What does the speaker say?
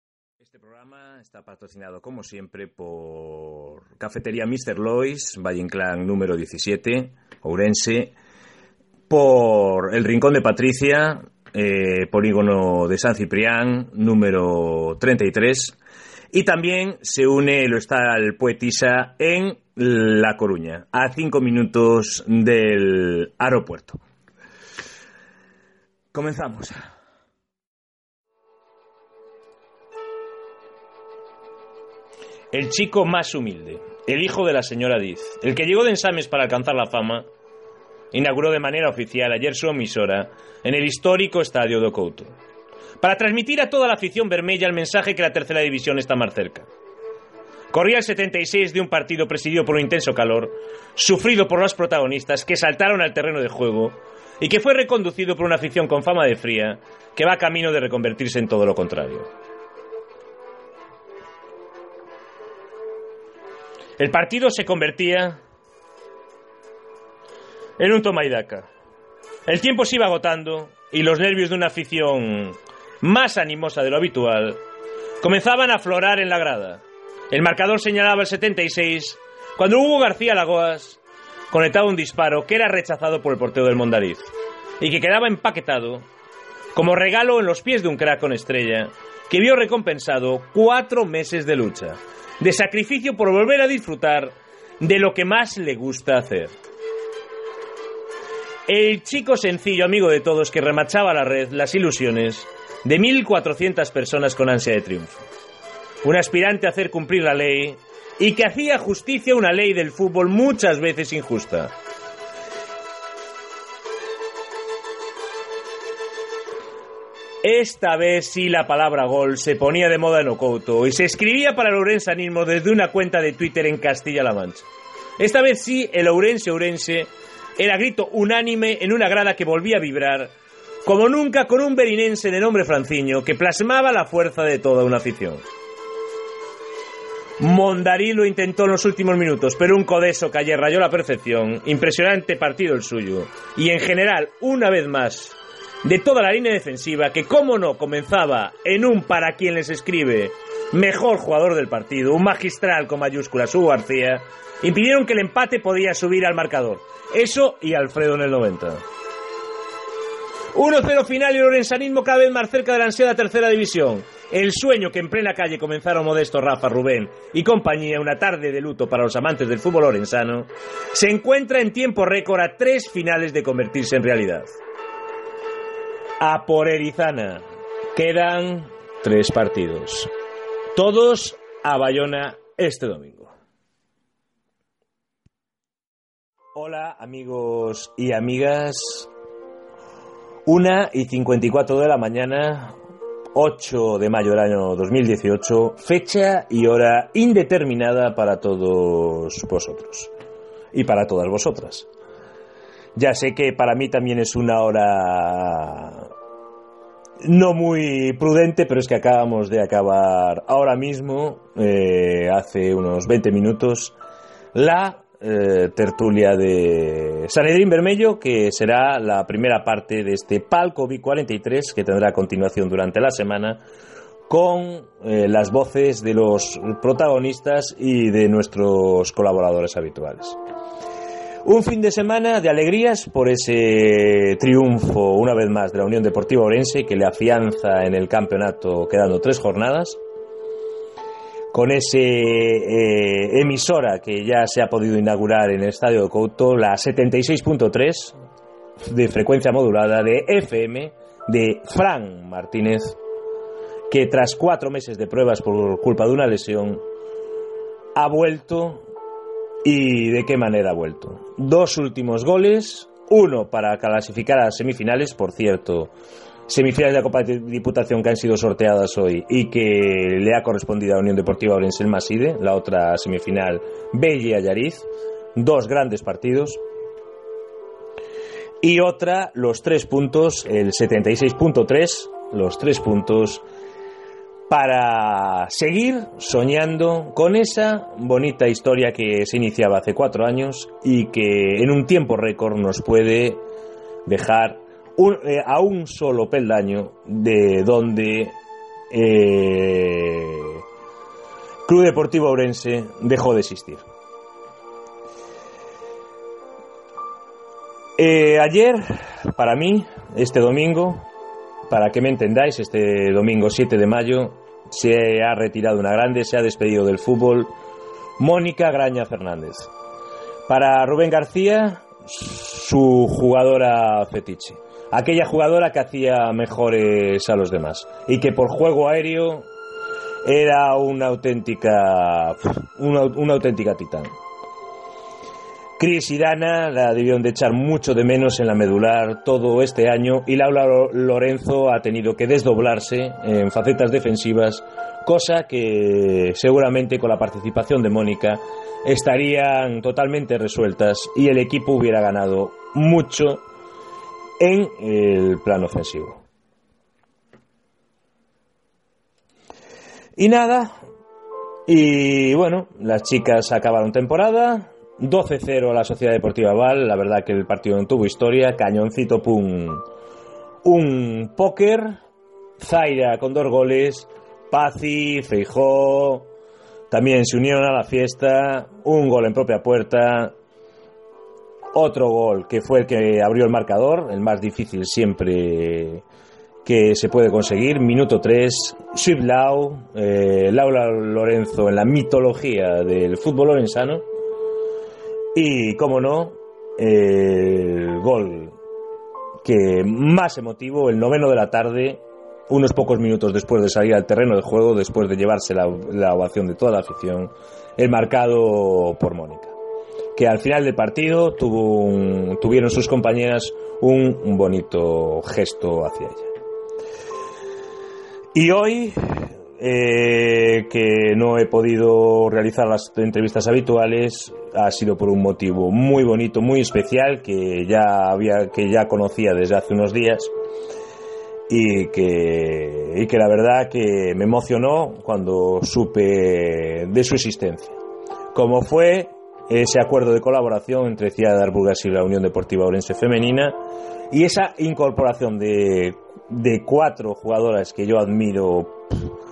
Este programa está patrocinado, como siempre, por Cafetería Mr. Lois, Valle Inclán número 17, Ourense, por El Rincón de Patricia, eh, Polígono de San Ciprián, número 33. Y también se une el hostal Poetisa en La Coruña, a cinco minutos del aeropuerto. Comenzamos. El chico más humilde, el hijo de la señora Diz, el que llegó de ensames para alcanzar la fama, inauguró de manera oficial ayer su emisora en el histórico Estadio do Couto, para transmitir a toda la afición vermella el mensaje que la tercera división está más cerca. Corría el 76 de un partido presidido por un intenso calor, sufrido por los protagonistas que saltaron al terreno de juego y que fue reconducido por una afición con fama de fría que va camino de reconvertirse en todo lo contrario. El partido se convertía en un toma y daca. El tiempo se iba agotando y los nervios de una afición más animosa de lo habitual comenzaban a aflorar en la grada. El marcador señalaba el 76 cuando Hugo García Lagoas conectaba un disparo que era rechazado por el portero del Mondariz y que quedaba empaquetado como regalo en los pies de un crack con estrella que vio recompensado cuatro meses de lucha, de sacrificio por volver a disfrutar de lo que más le gusta hacer. El chico sencillo, amigo de todos, que remachaba la red las ilusiones de 1.400 personas con ansia de triunfo. Un aspirante a hacer cumplir la ley y que hacía justicia a una ley del fútbol muchas veces injusta. Esta vez sí la palabra gol se ponía de moda en Ocouto y se escribía para el Ourensanismo desde una cuenta de Twitter en Castilla-La Mancha. Esta vez sí el Ourense Ourense era grito unánime en una grada que volvía a vibrar como nunca con un berinense de nombre Franciño que plasmaba la fuerza de toda una afición. Mondarí lo intentó en los últimos minutos, pero un codeso que ayer rayó la perfección. Impresionante partido el suyo. Y en general, una vez más, de toda la línea defensiva, que como no comenzaba en un para quien les escribe mejor jugador del partido, un magistral con mayúsculas, Hugo García, impidieron que el empate podía subir al marcador. Eso y Alfredo en el 90. 1-0 final y el orensanismo cada vez más cerca de la ansiada tercera división. El sueño que en plena calle comenzaron Modesto, Rafa, Rubén y compañía una tarde de luto para los amantes del fútbol orensano, se encuentra en tiempo récord a tres finales de convertirse en realidad. A por Erizana. Quedan tres partidos. Todos a Bayona este domingo. Hola amigos y amigas. Una y 54 de la mañana, 8 de mayo del año 2018, fecha y hora indeterminada para todos vosotros y para todas vosotras. Ya sé que para mí también es una hora no muy prudente, pero es que acabamos de acabar ahora mismo, eh, hace unos 20 minutos, la eh, tertulia de Sanedrín Bermello, que será la primera parte de este palco B43 que tendrá a continuación durante la semana con eh, las voces de los protagonistas y de nuestros colaboradores habituales. Un fin de semana de alegrías por ese triunfo, una vez más, de la Unión Deportiva Orense, que le afianza en el campeonato quedando tres jornadas. Con ese eh, emisora que ya se ha podido inaugurar en el Estadio de Couto, la 76.3 de frecuencia modulada de FM de Fran Martínez, que tras cuatro meses de pruebas por culpa de una lesión, ha vuelto y de qué manera ha vuelto. Dos últimos goles, uno para clasificar a las semifinales, por cierto, semifinales de la Copa de Diputación que han sido sorteadas hoy y que le ha correspondido a Unión Deportiva Orense el Maside, la otra semifinal Belli Ayariz, dos grandes partidos. Y otra, los tres puntos, el 76.3, los tres puntos para seguir soñando con esa bonita historia que se iniciaba hace cuatro años y que en un tiempo récord nos puede dejar un- eh, a un solo peldaño de donde eh, Club Deportivo Ourense dejó de existir. Eh, ayer, para mí, este domingo, para que me entendáis, este domingo 7 de mayo se ha retirado una grande, se ha despedido del fútbol Mónica Graña Fernández. Para Rubén García, su jugadora fetiche. Aquella jugadora que hacía mejores a los demás y que por juego aéreo era una auténtica una, una auténtica titán. Cris y Dana la debieron de echar mucho de menos en la medular todo este año y Laura Lo- Lorenzo ha tenido que desdoblarse en facetas defensivas, cosa que seguramente con la participación de Mónica estarían totalmente resueltas y el equipo hubiera ganado mucho en el plano ofensivo. Y nada, y bueno, las chicas acabaron temporada. 12-0 a la Sociedad Deportiva Val. La verdad que el partido no tuvo historia. Cañoncito pum. Un póker. Zaira con dos goles. Paci, Feijó. También se unieron a la fiesta. Un gol en propia puerta. Otro gol que fue el que abrió el marcador. El más difícil siempre que se puede conseguir. Minuto 3, Sweep Lau, eh, Laura Lorenzo en la mitología del fútbol orensano. Y, como no, eh, el gol que más emotivo, el noveno de la tarde, unos pocos minutos después de salir al terreno de juego, después de llevarse la, la ovación de toda la afición, el marcado por Mónica que al final del partido tuvo un- tuvieron sus compañeras un, un bonito gesto hacia ella. Y hoy, eh, que no he podido realizar las entrevistas habituales, ha sido por un motivo muy bonito, muy especial, que ya, había, que ya conocía desde hace unos días. Y que, y que la verdad que me emocionó cuando supe de su existencia como fue ese acuerdo de colaboración entre Ciudad de Arburgas y la Unión Deportiva Orense Femenina y esa incorporación de, de cuatro jugadoras que yo admiro pff,